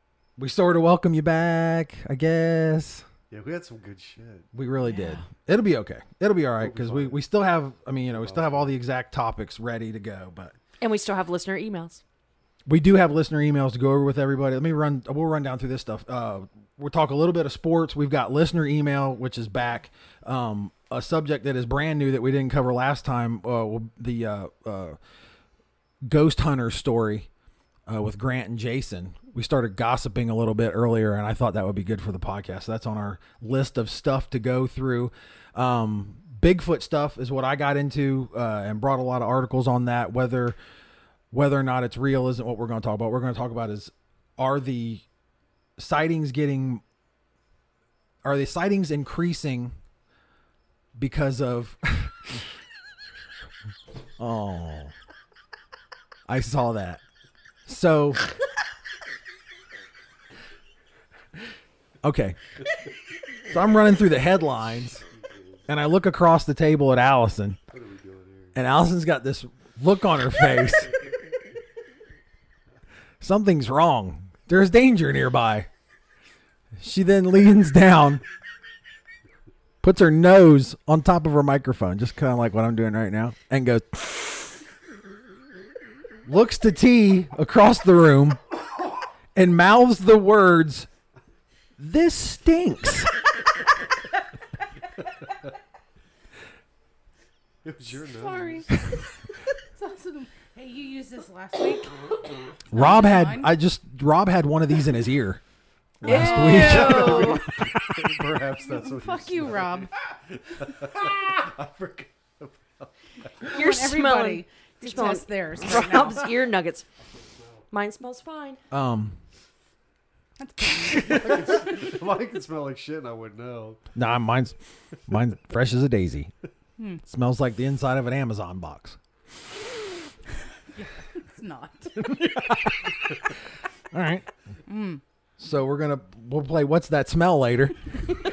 we sort of welcome you back, I guess. Yeah, we had some good shit. We really did. It'll be okay. It'll be all right We'll be because we, fine. we still have, I mean, you know, we still have all the exact topics ready to go, but And we still have listener emails. we do have listener emails to go over with everybody. Let me run, we'll run down through this stuff. Uh, we'll talk a little bit of sports. We've got listener email, which is back. Um, a subject that is brand new that we didn't cover last time uh, will- the uh, uh, ghost hunter story uh, with Grant and Jason. We started gossiping a little bit earlier, and I thought that would be good for the podcast. So that's on our list of stuff to go through. Um, Bigfoot stuff is what I got into uh, and brought a lot of articles on that. Whether whether or not it's real isn't what we're going to talk about. What we're going to talk about is are the sightings getting are the sightings increasing because of oh I saw that. So Okay. So I'm running through the headlines and I look across the table at Allison. And Allison's got this look on her face. Something's wrong. There's danger nearby. She then leans down, puts her nose on top of her microphone, just kind of like what I'm doing right now, and goes looks to T across the room and mouths the words, This stinks. It was your nose. Sorry. It's awesome. Hey, you used this last week. Rob had Mine? I just Rob had one of these in his ear last week. Ew. Perhaps that's what Fuck you, Rob. I forgot. You're Everybody smelling to smelling- test theirs. right now. Rob's ear nuggets. Mine smells fine. Oh. Um Mine could smell like shit and I wouldn't know. nah mine's mine's fresh as a daisy. Smells like the inside of an Amazon box. It's not. All right. So we're gonna we'll play what's that smell later.